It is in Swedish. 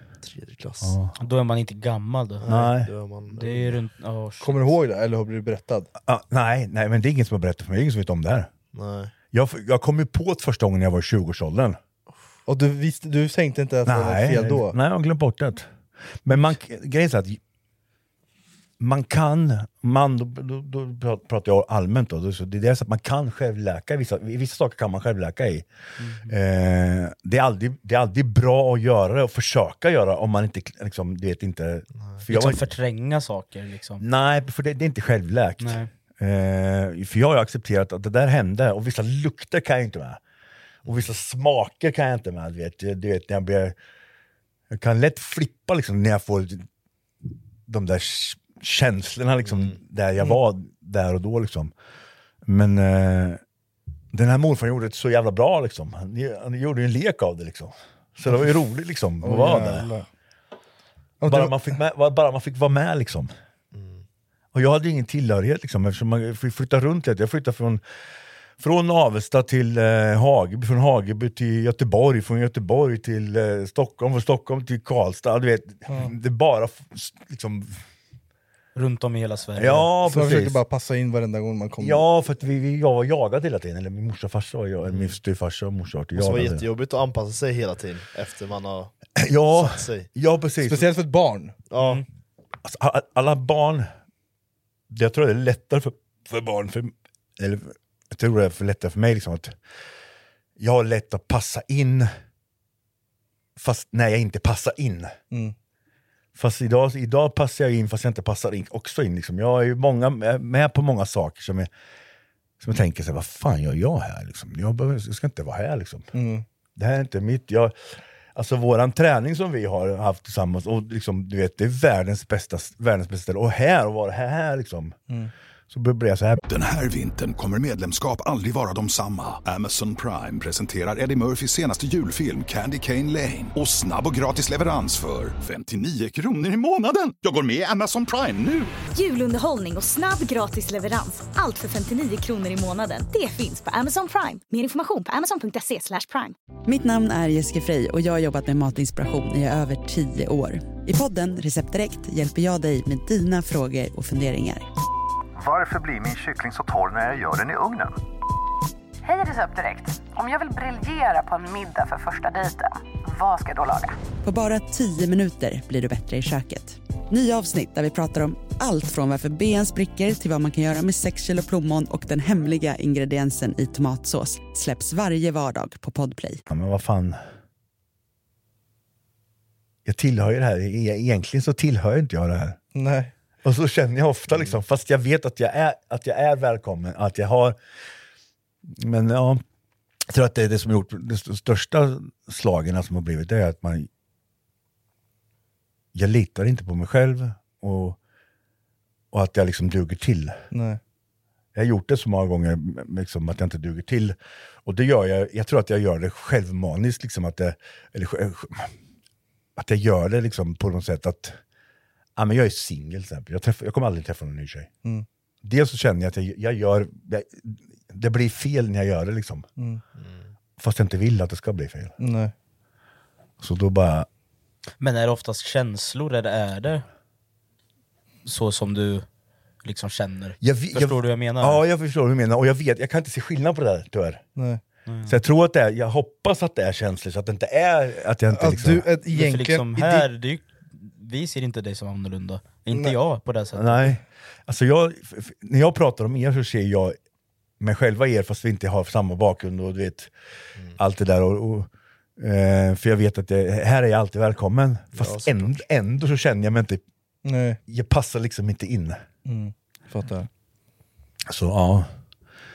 Tredje klass. Då är man inte gammal då. Nej. Då är man... Det är runt... ja, Kommer du ihåg det, eller har du blivit berättad? Ah, nej, nej, men det är ingen som har berättat för mig, det är ingen som vet om det här. Nej. Jag, jag kom ju på det första gången när jag var i 20-årsåldern. Och du, visste, du tänkte inte att det var Nej, fel då? nej, jag har glömt bort det. Men man, grejen är så att man kan, man, då, då, då pra- pratar jag allmänt då, så det är så att man kan självläka, i vissa, i vissa saker kan man självläka i. Mm. Eh, det, är aldrig, det är alltid bra att göra det och försöka göra om man inte, liksom, du vet inte. För jag liksom var- förtränga saker liksom. Nej, för det, det är inte självläkt. Nej. Eh, för jag har ju accepterat att det där hände och vissa lukter kan jag inte med. Och vissa smaker kan jag inte med. Du vet, du vet när jag, blir, jag kan lätt flippa liksom, när jag får de där k- känslorna liksom, Mm. där jag var där och då. Liksom. Men eh, den här morfar gjorde det så jävla bra. Liksom. Han, han gjorde ju en lek av det. Liksom. Så det var ju roligt liksom, att Åh, vara där. jävlar. Bara man, fick med, bara man fick vara med liksom. Mm. Och jag hade ju ingen tillhörighet liksom, eftersom man fick flytta runt lite. Jag flyttade från, från Avesta till eh, Hageby, från Hageby till Göteborg, från Göteborg till eh, Stockholm, från Stockholm till Karlstad. Du vet, det bara f- s- liksom... Runt om i hela Sverige. Ja, så man försökte precis. bara passa in varenda gång man kom. Ja, för att vi, vi, jag var jagad hela tiden. Eller min morsa och farsa var jag, Mm. min styvfarsa och morsa var Det måste vara jagade. jättejobbigt att anpassa sig hela tiden efter man har Ja, satt sig. ja, precis. Speciellt för ett barn. Mm. Ja. Alltså, a- a- alla barn, jag tror det är lättare för, för barn, för, eller jag tror det är för lättare för mig liksom att jag har lätt att passa in fast när jag inte passar in. Mm. Fast idag, idag passar jag in fast jag inte passar in, också in. Liksom. Jag är ju många, är med på många saker som jag, som jag tänker, så här, vad fan gör jag här? Liksom? Jag, behöver, jag ska inte vara här liksom. Mm. Det här är inte mitt. Jag, alltså våran träning som vi har haft tillsammans, och liksom, du vet, det är världens bästa, världens bästa ställe. Och här, och vara här, här liksom. Så blir jag så här. Den här vintern kommer medlemskap aldrig vara de samma. Amazon Prime presenterar Eddie Murphys senaste julfilm Candy Cane Lane. Och snabb och gratis leverans för 59 kronor i månaden. Jag går med i Amazon Prime nu! Julunderhållning och snabb gratis leverans. Allt för 59 kronor i månaden. Det finns på Amazon Prime. Mer information på amazon.se slash prime. Mitt namn är Jessica Frey och jag har jobbat med matinspiration i över tio år. I podden Recept Direkt hjälper jag dig med dina frågor och funderingar. Varför blir min kyckling så torr när jag gör den i ugnen? Hej Recept Direkt! Om jag vill briljera på en middag för första dejten, vad ska jag då laga? På bara tio minuter blir du bättre i köket. Nya avsnitt där vi pratar om allt från varför ben spricker till vad man kan göra med 6 kilo plommon och den hemliga ingrediensen i tomatsås släpps varje vardag på Podplay. Ja, men vad fan. Jag tillhör ju det här. E- Egentligen så tillhör inte jag det här. Nej. Och så känner jag ofta, liksom, fast jag vet att jag, är, att jag är välkommen, att jag har... Men ja, jag tror att det är det som har gjort de st- största slagen som har blivit, det är att man... Jag litar inte på mig själv och, och att jag liksom duger till. Nej. Jag har gjort det så många gånger, m- liksom, att jag inte duger till. Och det gör jag, jag tror att jag gör det självmaniskt, liksom, att, det, eller, sj- att jag gör det liksom, på något sätt att... Ja, men jag är singel till exempel. Jag, träffar, jag kommer aldrig träffa någon ny tjej. Mm. Dels så känner jag att jag, jag gör... Jag, det blir fel när jag gör det liksom. Mm. Fast jag inte vill att det ska bli fel. Nej. Så då bara... Men är det oftast känslor eller är det så som du liksom känner? Jag, vi- Förstår du vad jag menar? Ja, jag förstår hur du menar. Och jag vet, jag kan inte se skillnad på det där tyvärr. Nej. Mm. Så jag tror att det är, jag hoppas att det är känslor, så att det inte är... Att jag inte liksom... För liksom här, det är ju, vi ser inte dig som annorlunda. Inte Nej. jag på det sättet. Nej. Alltså jag, f- f- när jag pratar om er så ser jag mig själva i er fast vi inte har samma bakgrund och du vet, Mm. allt det där. Och, och, eh, för jag vet att det, här är jag alltid välkommen. Fast änd, ändå så känner jag mig inte... Nej. Jag passar liksom inte in. Mm. Fattar. Så Alltså, ja.